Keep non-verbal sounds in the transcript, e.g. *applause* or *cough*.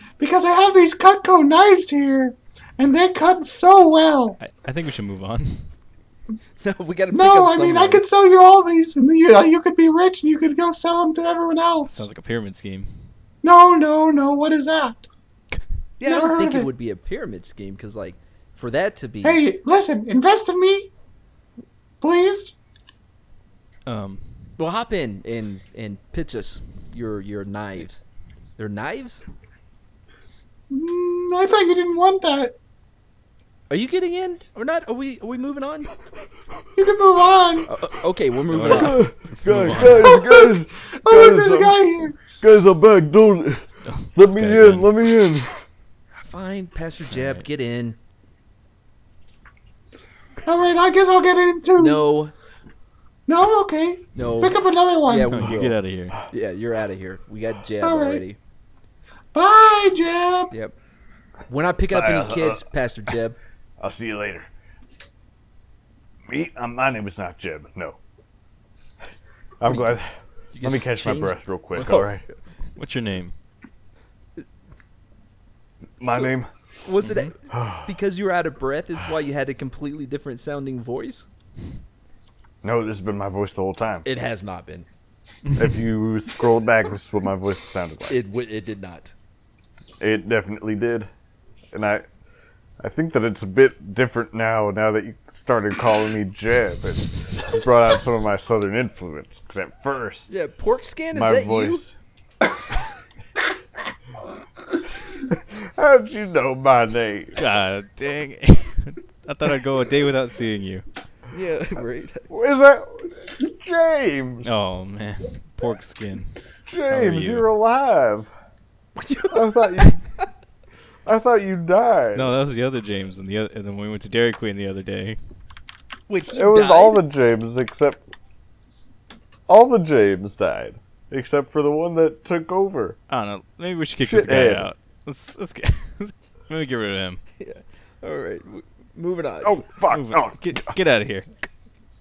Because I have these Cutco knives here, and they cut so well. I, I think we should move on. *laughs* No, we gotta pick No, up I mean, I someone. could sell you all these, and you, uh, you could be rich, and you could go sell them to everyone else. Sounds like a pyramid scheme. No, no, no, what is that? Yeah, I Never don't think heard it it. would be a pyramid scheme because, like, for that to be Hey, listen, invest in me, please. Um, Well, hop in and and pitch us your your knives. They're knives? Mm, I thought you didn't want that. Are you getting in or not? Are we are we moving on? *laughs* You can move on. Uh, okay, we're moving *laughs* on. let's Guys, move on. guys, guys, Oh, look, *laughs* guys, there's a I'm- guy here. guys, I'm back. Don't let Oh, This me guy in. again. Let me in. Fine, Pastor Jeb, get in. All right, I guess I'll get in too. No, No, okay. no. Pick up another one. Yeah, No, we you will. *laughs* get out of here. yeah, you're out of here. We got Jeb All right. already. Bye, Jeb. Yep. We're not picking up Bye, any uh, kids, Pastor Jeb. *laughs* I'll see you later. Me, um, my name is not Jeb. No. I'm glad. Let me catch my changed- breath *laughs* real quick. Whoa. All right. What's your name? My name. Was it *sighs* because you were out of breath? Is why you had a completely different sounding voice? No, this has been my voice the whole time. It has not been. if you scroll back, this is what my voice sounded like. It w- it did not. It definitely did, and I, I think that it's a bit different now. Now that you started calling me Jeb, it brought out some of my southern influence. Because at first, Yeah, pork skin. Is my that voice. How'd you know my name? God dang! it. *laughs* I thought I'd go a day without seeing you. you? Yeah, *laughs* right. Is that James? Oh man, pork skin. James, you? you? are *laughs* alive. I thought you. I thought you died. No, that was the other James, and the other, and then we went to Dairy Queen the other day. Wait, he It was died? all the James except all the James died except for the one that took over. I don't know. Maybe we should kick Shit, this guy Ed. out. Let's let's get *laughs* let's, maybe get rid of him. All right, w- moving on. Oh fuck! Move Oh, on. Get get out of here.